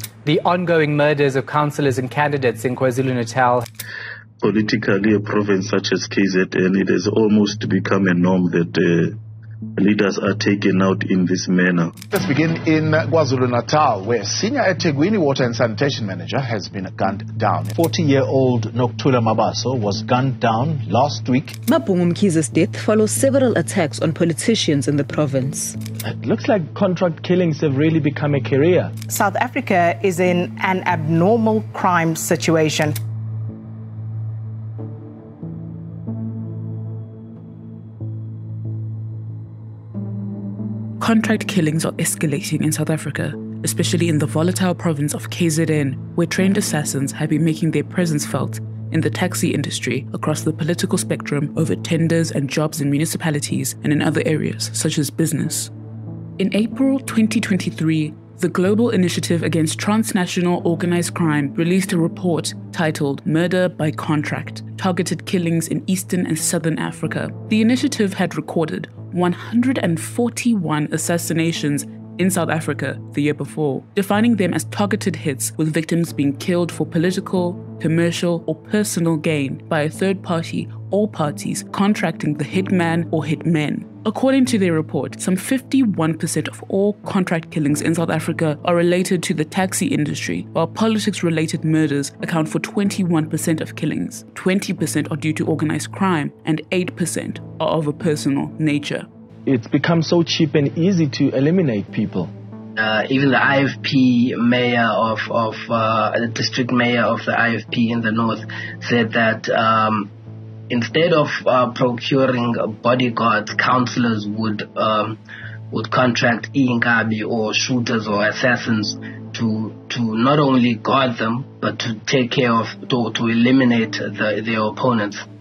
The ongoing murders of councillors and candidates in KwaZulu Natal. Politically, a province such as KZN, it has almost become a norm that uh, leaders are taken out in this manner. Let's begin in KwaZulu Natal, where senior eThekwini water and sanitation manager has been gunned down. 40-year-old Noctula Mabaso was gunned down last week. Mabhungu Mkhize's death follows several attacks on politicians in the province. It looks like contract killings have really become a career. South Africa is in an abnormal crime situation. Contract killings are escalating in South Africa, especially in the volatile province of KZN, where trained assassins have been making their presence felt in the taxi industry across the political spectrum over tenders and jobs in municipalities and in other areas, such as business. In April 2023, the Global Initiative Against Transnational Organized Crime released a report titled Murder by Contract Targeted Killings in Eastern and Southern Africa. The initiative had recorded 141 assassinations in South Africa the year before, defining them as targeted hits with victims being killed for political, commercial, or personal gain by a third party or parties contracting the hitman or hitmen. According to their report, some 51% of all contract killings in South Africa are related to the taxi industry, while politics related murders account for 21% of killings. 20% are due to organized crime, and 8% are of a personal nature it's become so cheap and easy to eliminate people. Uh, even the IFP mayor of, of uh, the district mayor of the IFP in the north said that um, instead of uh, procuring bodyguards, counselors would um, would contract inkabi or shooters or assassins to to not only guard them but to take care of to, to eliminate the, their opponents.